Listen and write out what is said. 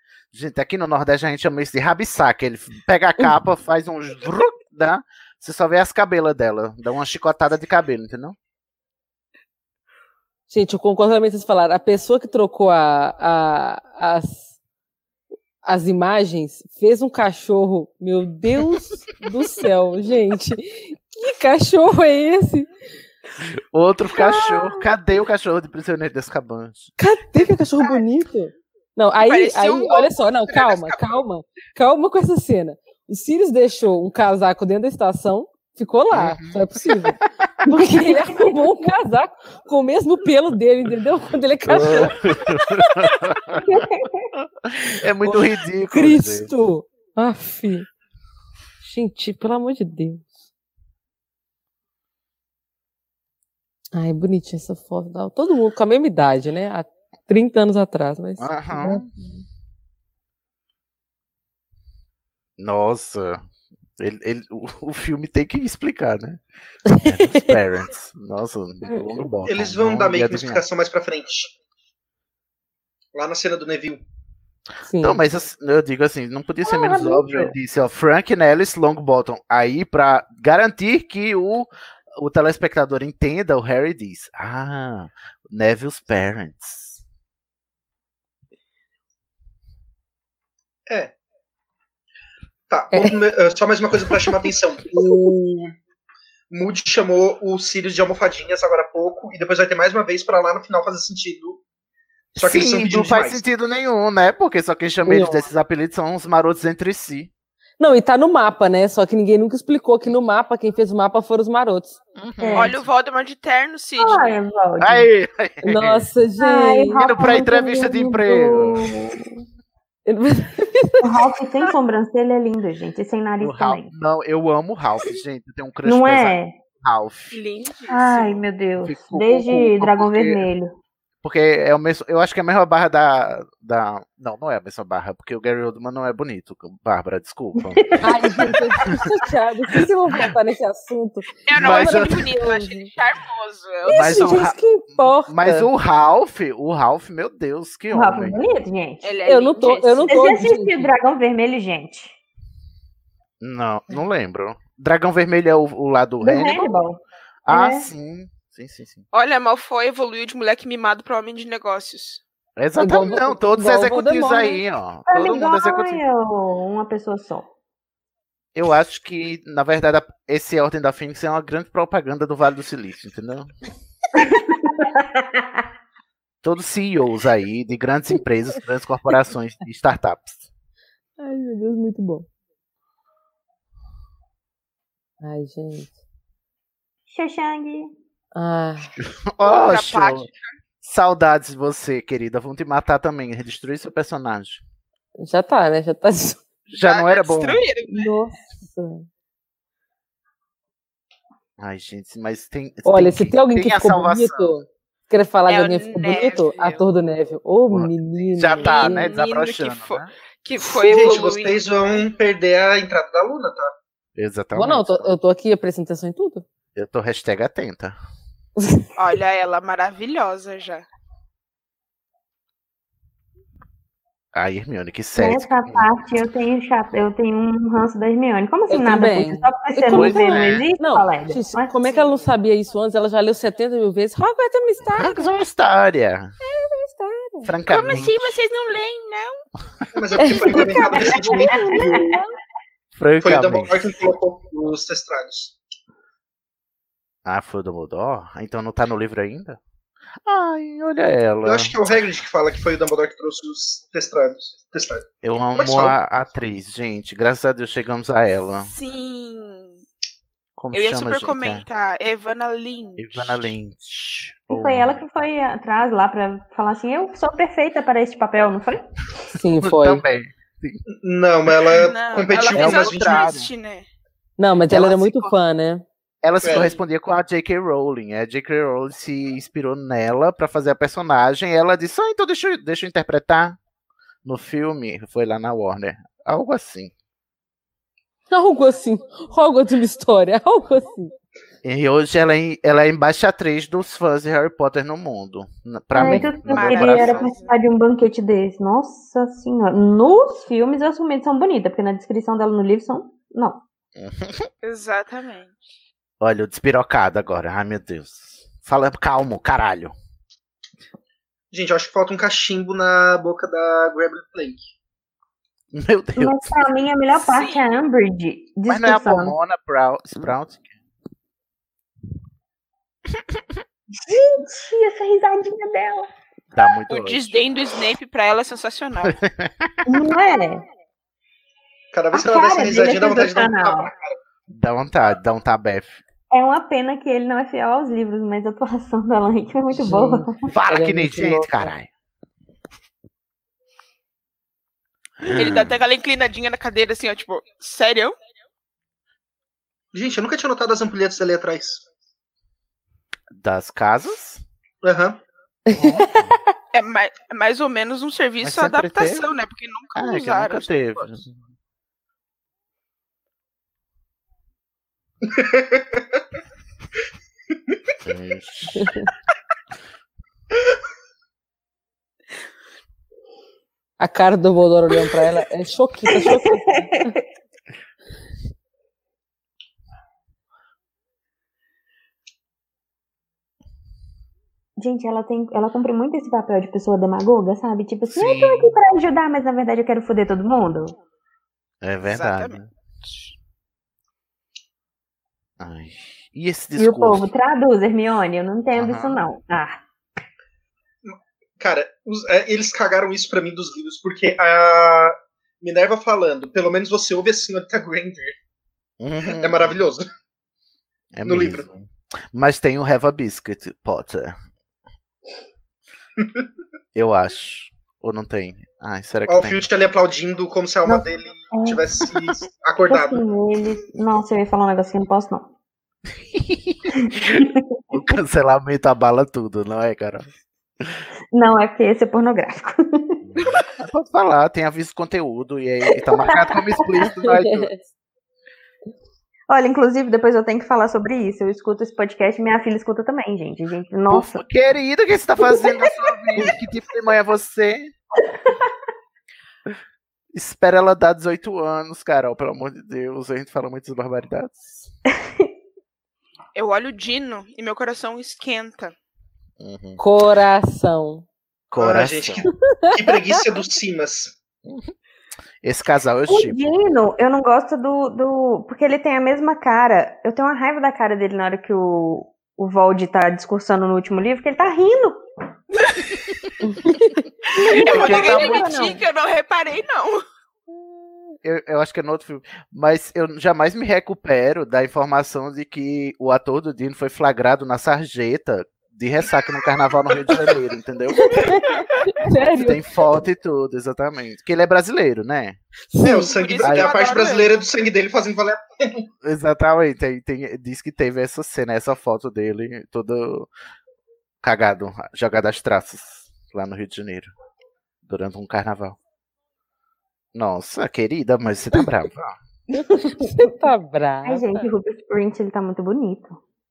Gente, aqui no Nordeste a gente chama isso de rabisaca. Ele pega a capa, faz uns. druc, dá, você só vê as cabelas dela. Dá uma chicotada de cabelo, entendeu? Gente, eu concordo também com vocês falaram. A pessoa que trocou a, a- as, as imagens fez um cachorro. Meu Deus do céu, gente. Que cachorro é esse? Outro cachorro. Cadê o cachorro de prisioneiro desse cabante? Cadê que é cachorro bonito? Não, aí, Parecia aí um olha só, não, calma, calma, calma com essa cena. O Sirius deixou um casaco dentro da estação, ficou lá, Uhum. não é possível. Porque ele arrumou um casaco com o mesmo pelo dele, entendeu? Quando ele é cachorro. É muito ridículo. gente. Cristo! Aff. Gente, pelo amor de Deus. Ai, bonitinha essa foto. Não, Todo mundo com a mesma idade, né? Há 30 anos atrás, mas. Ah, Aham. Nossa. Ele, ele- o, o filme tem que explicar, né? É, dos parents. Nossa, longo bom. Eles vão dar meio que um explicação. uma explicação mais pra frente. Lá na cena do Neville. Sim. Não, mas assim, eu digo assim, não podia ser Ah, menos amigo. óbvio. Ele disse, ó, Frank Nellis Longbottom. Aí, pra garantir que o, o telespectador entenda, o Harry diz: Ah, Neville's parents. Tá, É. o- eh, só mais uma coisa pra chamar a atenção. O Moody chamou o Sirius de almofadinhas agora há pouco, e depois vai ter mais uma vez pra lá no final fazer sentido. Só que eles são Sim, não pedindo faz demais. sentido nenhum, né? Porque só quem chama eles Não. desses apelidos são uns marotos entre si. Não, e tá no mapa, né? Só que ninguém nunca explicou que no mapa, quem fez o mapa foram os marotos. Uhum. Olha o Voldemort de terno, Cid. Olha, né? Aí, aí. Nossa, gente. Ai, Indo pra entrevista de emprego. o Ralph sem sobrancelha é lindo, gente. E sem nariz Ralph, também. Não, eu amo o Ralph, gente. Tem um crush Não pesado. é? Ralph. Lindíssimo. Ai, meu Deus. Ficou Desde com- com- Dragão porque- Vermelho. Porque é o mesmo, eu acho que é a mesma barra da, da. Não, não é a mesma barra, porque o Gary Oldman não é bonito. Bárbara, desculpa. Ai, gente, eu fico chateada. Por que vocês vão voltar nesse assunto? Eu não Mas acho eu- ele bonito, eu acho ele charmoso. Eu- Isso, Mas o gente, Ra- isso que importa. Mas um o Ralph, o Ralph, meu Deus, que O Ralph é homem. bonito, gente. Ele é Eu não tô- eu não lindíssimo. tô- Vocês já assistiram Dragão Vermelho, gente? Não, não lembro. Dragão Vermelho é o, o lado Do Hannibal? Hannibal. Ah, né? sim. Sim, sim, sim. Olha, Malfoy evoluiu de moleque mimado pra homem de negócios. Exatamente. Igual o- não, todos igual o executivos Voldemort, né? aí, ó. Todo mundo executivo. Amigão, é uma pessoa só. Eu acho que, na verdade, a- esse Ordem da Fênix é uma grande propaganda do Vale do Silício, entendeu? Todos CEOs aí de grandes empresas, grandes corporações e startups. Ai, meu Deus, muito bom. Ai, gente. Shang. Ah, Oh, Outra show. parte. Saudades de você, querida. Vão te matar também, destruir seu personagem. já tá, né? Já tá. Já, Ah, não é era bom. Destruíram. Nossa. Ai, gente, mas tem. Olha, tem se tem alguém que a ficou salvação. bonito. Quer falar de É o alguém que ficou Neville. bonito? Ator do Neville. Ô, Porra, menino. Já tá, Menino né? que Desabrochando. foi- né? Que foi Gente, evoluindo. vocês vão perder a entrada da Luna, tá? Exatamente. Bom, não, eu tô, eu tô aqui, apresentação em tudo. Eu tô hashtag atenta. Olha ela, maravilhosa já. Ai, Hermione, que sério. Nessa parte eu tenho chato, eu tenho um ranço da Hermione. Como assim Eu nada também. disso? Só porque Eu você não também. Pois vê, não é. existe, Não, colega? gente, Mas assim, como é que ela não sabia isso antes? Ela já leu 70 mil vezes. Hogwarts é uma história. Ah, que é uma história. Francamente. Como assim vocês não leem, né? Mas é porque foi implementado recentemente. Foi o Dumbledore Francamente. que colocou os testralhos. Ah, foi o Dumbledore? Ah, Então não tá no livro ainda? Ai, olha ela. Eu acho que é o Hagrid que fala que foi o Dumbledore que trouxe os testralhos. testralhos. Eu Mas amo fala. a um atriz, gente. Graças a Deus chegamos a ela. Sim. Como Eu ia chama, super gente? É. comentar. Evana Lynch. Ivana Lynch. E Foi ela que foi atrás lá pra falar assim, eu sou perfeita para este papel, não foi? Sim, foi. Também. Não, mas ela É, Não, competiu ela com fez umas a 20 outra. vezes. twist, né? Não, mas Ela ela era se muito co- fã, né? Ela se É. correspondia com a J.K. Rowling. é, A J.K. Rowling se inspirou nela pra fazer a personagem. Ela disse: Ah, então deixa eu, deixa eu interpretar no filme. Foi lá na Warner. Algo assim. Algo assim. Algo de uma história. Algo assim. E hoje ela é, ela é embaixatriz dos fãs de Harry Potter no mundo. Na- Pra Ai, mim. tudo que no meu eu maravilhoso. queria É, então, era coração. participar de um banquete desse. Nossa senhora. Nos filmes as realmente são bonitas, porque na descrição dela no livro são. Não. Exatamente. Olha, o despirocado agora. Ai, meu Deus. Fala calmo, caralho. Gente, eu acho que falta um cachimbo na boca da Gremlin Plank. Meu Deus. Mas pra mim a melhor parte é a Umbridge. Mas não é a Discussão. Pomona Prou- Sprout? Gente, essa risadinha dela. Dá muito O ódio. desdém do Snape pra ela é sensacional. Não é? Cada vez que A ela dá essa cara risadinha, dá dele é vontade de dar um sensacional. tapa na cara. Dá vontade, dá um tabef. É uma pena que ele não é fiel aos livros, mas a atuação dela aí que é muito Gente. boa. Fala Ela é que nem muito gente, louca. caralho. Ele dá até aquela inclinadinha na cadeira, assim, ó, tipo, sério? Gente, eu nunca tinha notado as ampulhetas ali atrás. Das casas? Aham. É mais, é mais ou menos um Mas serviço à sempre adaptação, teve. né? Porque nunca Ah, é que usaram. nunca teve. Gente. A cara do Dumbledore olhando pra ela é choquita, choquita. Gente, ela tem, ela cumpre muito esse papel de pessoa demagoga, sabe? Tipo assim, eu Sim, tô aqui pra ajudar, mas na verdade eu quero foder todo mundo. é verdade. Exatamente. Ai. E esse E o povo discurso? traduz, Hermione, eu não entendo Aham. isso não. Ah, Cara, os- é, eles cagaram isso pra mim dos livros, porque a Minerva falando, pelo menos você ouve a senhorita Granger. Uhum. É maravilhoso. É no mesmo. livro. Mas tem o Have a Biscuit, Potter. Eu acho. Ou não tem? Ai, será É que Ó, o tem? Filt ali aplaudindo como se a alma Não. dele É, tivesse acordado. assim, ele- Nossa, eu ia falar um negócio que eu não posso, não. O cancelamento abala tudo, não é, Carol? Não, é porque esse é pornográfico. Pode falar, tem aviso de conteúdo e aí tá marcado como explícito no iTunes. Olha, inclusive, depois eu tenho que falar sobre isso. Eu escuto esse podcast e minha filha escuta também, gente. gente nossa. Querida, o que você tá fazendo na sua vida? Que tipo de mãe é você? Espera ela dar 18 anos, Carol, pelo amor de Deus. A gente fala muitas barbaridades. Eu olho o Dino e meu coração esquenta. Uhum. Coração. Ah, Coração. gente, que, que preguiça do Simas. Esse casal eu O tipo. Dino, eu não gosto do, do. Porque ele tem a mesma cara. Eu tenho uma raiva da cara dele na hora que o, o Vold tá discursando no último livro, que ele tá rindo. Eu vou Porque ter tá que muito- admitir que eu não reparei, não. Eu, eu acho que é no outro filme. Mas eu jamais me recupero da informação de que o ator do Dino foi flagrado na sarjeta de ressaca no carnaval no Rio de Janeiro, entendeu? Sério? Tem foto e tudo, exatamente. Porque ele é brasileiro, né? É, o sangue por isso dele, que eu a parte adoro brasileira do sangue dele fazendo valer. a- Exatamente. Tem, tem- diz que teve essa cena, essa foto dele todo cagado, jogado às traças lá no Rio de Janeiro. Durante um carnaval. Nossa, querida, mas você tá brava. Você tá brava. Ai, gente, o Rupert Sprint, ele tá muito bonito.